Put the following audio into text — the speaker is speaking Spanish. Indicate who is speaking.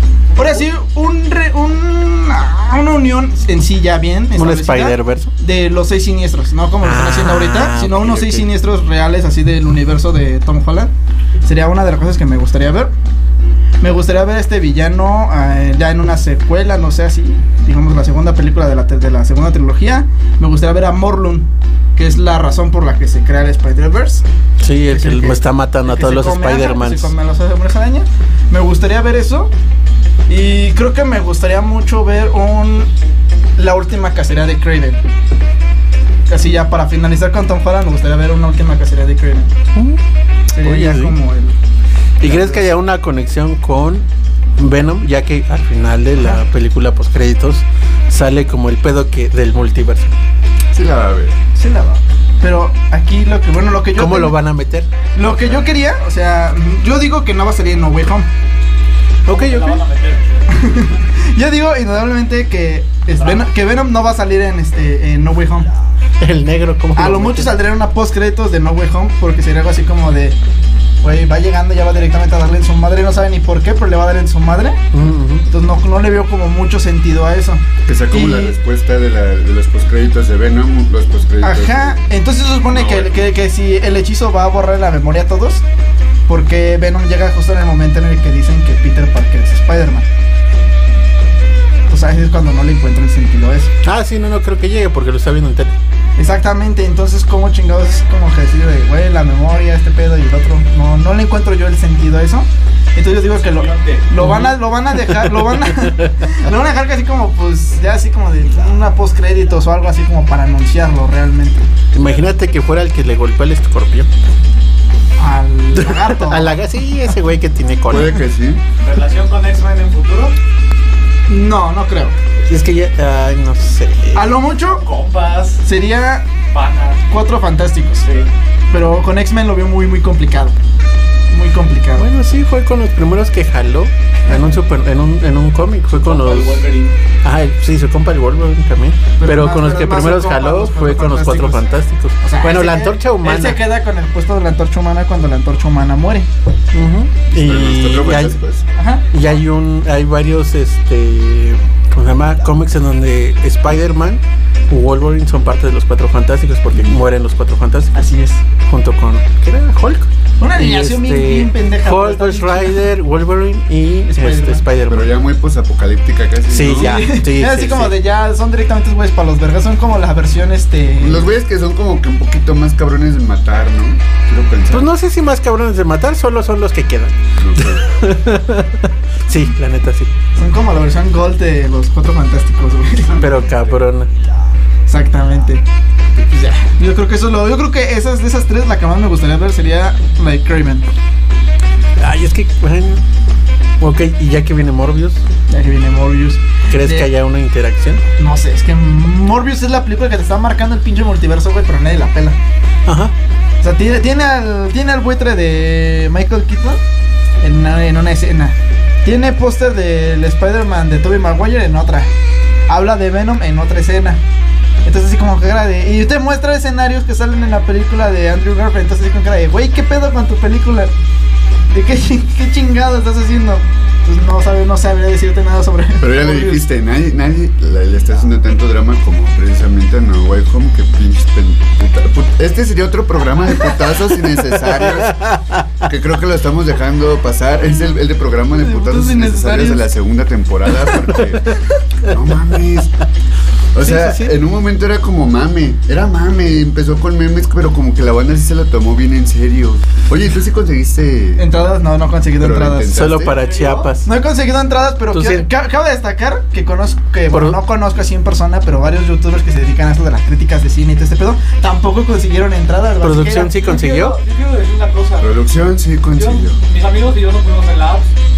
Speaker 1: Ahora sí, un re- una, una unión en sí ya bien
Speaker 2: Un Spider-Verse.
Speaker 1: De los seis siniestros, no como lo están haciendo
Speaker 2: Ah,
Speaker 1: ahorita, sino unos seis siniestros reales así del universo de Tom Holland. Sería una de las cosas que me gustaría ver. Me gustaría ver a este villano eh, ya en una secuela, no sé así, digamos la segunda película de la, de la segunda trilogía. Me gustaría ver a Morlun, que es la razón por la que se crea el Spider-Verse.
Speaker 2: Sí, el
Speaker 1: Es
Speaker 2: que
Speaker 1: el que-
Speaker 2: me está matando a
Speaker 1: el que
Speaker 2: todos los
Speaker 1: que a araña. Me gustaría ver eso. Y creo que me gustaría mucho ver un la última cacería de Craven. Casi ya para finalizar con Tom Holland, me gustaría ver una última cacería de Craven. Sería
Speaker 2: Oye,
Speaker 1: ya
Speaker 2: sí.
Speaker 1: como el.
Speaker 2: ¿Y crees que haya una conexión con Venom? Ya que al final de la película post créditos sale como el pedo que del multiverso.
Speaker 3: Sí la va a ver.
Speaker 1: Sí la va. Pero aquí lo que bueno lo que yo
Speaker 2: ¿Cómo
Speaker 1: ten-
Speaker 2: lo van a meter?
Speaker 1: lo que yo quería, o sea, yo digo que no va a salir en No Way Home.
Speaker 2: Ok,
Speaker 4: la van a
Speaker 2: ok.
Speaker 4: meter.
Speaker 1: Yo digo indudablemente que es Venom, que Venom no va a salir en este en No Way Home.
Speaker 2: El negro, ¿cómo
Speaker 1: A lo mucho saldría una post créditos de No Way Home porque sería algo así como de güey, va llegando ya va directamente a darle en su madre, no sabe ni por qué, pero le va a dar en su madre. Entonces no, no le veo como mucho sentido a eso.
Speaker 3: Que sea como
Speaker 1: Y-
Speaker 3: la respuesta de, la, de los postcréditos de Venom, los postcréditos.
Speaker 1: Ajá,
Speaker 3: de-
Speaker 1: entonces se supone
Speaker 3: No,
Speaker 1: que,
Speaker 3: bueno.
Speaker 1: que, que si el hechizo va a borrar la memoria a todos, porque Venom llega justo en el momento en el que dicen que Peter Parker es Spider-Man. Pues ahí es cuando no le encuentro el sentido a eso.
Speaker 2: Ah, sí, no, no creo que llegue porque lo está viendo en tele.
Speaker 1: Exactamente, entonces como chingados es como que decir de, güey, la memoria, este pedo y el otro, no, no le encuentro yo el sentido a eso. Entonces yo digo que lo, lo van a, lo van a dejar, lo van a, lo van a dejar que así como, pues, ya así como de una post créditos o algo así como para anunciarlo realmente.
Speaker 2: Imagínate que fuera el que le golpea el escorpión.
Speaker 1: Al lagarto.
Speaker 2: A la sí, ese güey que tiene cola.
Speaker 3: Puede que sí.
Speaker 4: ¿Relación con X-Men en futuro?
Speaker 1: No, no creo.
Speaker 2: Es que ya, ay, no sé.
Speaker 1: A lo mucho
Speaker 4: Compas,
Speaker 1: sería
Speaker 4: panas.
Speaker 1: cuatro fantásticos.
Speaker 4: Sí.
Speaker 1: Pero con X-Men lo veo muy, muy complicado. Muy complicado.
Speaker 2: Bueno, sí, fue con los primeros que jaló en un super, en un, en un cómic, fue con los...
Speaker 4: Wolverine.
Speaker 2: Ah, sí, su compa el Wolverine también.
Speaker 1: Pero
Speaker 2: Pero,
Speaker 1: más-
Speaker 2: con los
Speaker 1: pero
Speaker 2: que primeros
Speaker 1: compa,
Speaker 2: jaló
Speaker 1: los
Speaker 2: fue con los cuatro fantásticos.
Speaker 1: O sea,
Speaker 2: bueno,
Speaker 1: él
Speaker 2: la antorcha
Speaker 1: Él
Speaker 2: humana.
Speaker 1: se queda con el puesto de la antorcha humana cuando la antorcha humana muere.
Speaker 3: Los
Speaker 2: Y, hay.
Speaker 1: Ajá.
Speaker 2: y hay un, hay varios, este, ¿cómo se llama? Cómics en donde Spider-Man o Wolverine son parte de los cuatro fantásticos porque mueren los cuatro fantásticos
Speaker 1: Así es.
Speaker 2: junto con, ¿qué era? Hulk.
Speaker 1: Una alineación bien,
Speaker 2: este,
Speaker 1: bien pendeja. pero
Speaker 2: Hulk, Ghost
Speaker 1: bien.
Speaker 2: Rider, Wolverine y
Speaker 1: Spider-Man.
Speaker 2: este, Spider-Man.
Speaker 3: Pero ya muy posapocalíptica casi.
Speaker 2: Sí,
Speaker 3: ¿no?
Speaker 2: ya. Sí,
Speaker 1: Es así
Speaker 2: sí,
Speaker 1: como
Speaker 2: sí.
Speaker 1: de ya son directamente güeyes para los vergas. Son como la versión este.
Speaker 3: Los güeyes que son como que un poquito más cabrones de matar, ¿no? Quiero pensar.
Speaker 2: Pues no sé si más cabrones de matar, solo son los que quedan.
Speaker 3: No sé.
Speaker 2: Sí, la neta sí.
Speaker 1: Son como la versión gold de los cuatro fantásticos, güey.
Speaker 2: Pero cabrón.
Speaker 1: Exactamente. Pues ya. Yo creo que eso es lo. Yo creo que esas de esas tres, la que más me gustaría ver sería la de Craven.
Speaker 2: Ay, es que, bueno. Ok, y ya que viene Morbius,
Speaker 1: Ya que viene Morbius.
Speaker 2: ¿crees
Speaker 1: De-
Speaker 2: que haya una interacción?
Speaker 1: No sé, es que Morbius es la película que te está marcando el pinche multiverso, güey, pero nadie la pela.
Speaker 2: Ajá.
Speaker 1: O sea, tiene, tiene al tiene al buitre de Michael Keaton en una, en una escena. Tiene póster del Spider-Man de Tobey Maguire en otra. Habla de Venom en otra escena. Entonces así como que de... Y te muestra escenarios que salen en la película de Andrew Garfield. Entonces así como cara de... Güey, ¿qué pedo con tu película? ¿De qué, qué chingado estás haciendo? Pues no sabe, no sabría decirte nada sobre...
Speaker 3: Pero ya le dijiste, nadie, nadie le, está haciendo tanto drama como precisamente a No Way Home que pinches puta- Este sería otro programa de putazos innecesarios que creo que lo estamos dejando pasar. Es el, el de programa de
Speaker 1: De
Speaker 3: putazos
Speaker 1: putazos
Speaker 3: innecesarios de la segunda temporada porque no mames. O
Speaker 2: Sí,
Speaker 3: sea,
Speaker 2: sí, sí.
Speaker 3: en un momento era como mame, era mame, empezó con memes, pero como que la banda sí se lo tomó bien en serio. Oye, ¿tú sí conseguiste
Speaker 1: Entradas, no, no he conseguido entradas.
Speaker 2: Solo para Chiapas.
Speaker 1: No he conseguido entradas, pero quiero-
Speaker 2: sí.
Speaker 1: ca- cabe destacar que conozco, que bueno,
Speaker 2: Por-
Speaker 1: no conozco así en persona, pero varios youtubers que se dedican a esto de las críticas de cine y todo este pedo, tampoco consiguieron entradas.
Speaker 2: ¿Producción sí consiguió?
Speaker 4: Yo quiero, yo quiero decir una cosa.
Speaker 3: producción? Sí,
Speaker 4: Yo-
Speaker 3: consiguió.
Speaker 4: mis amigos y yo nos fuimos en la apps.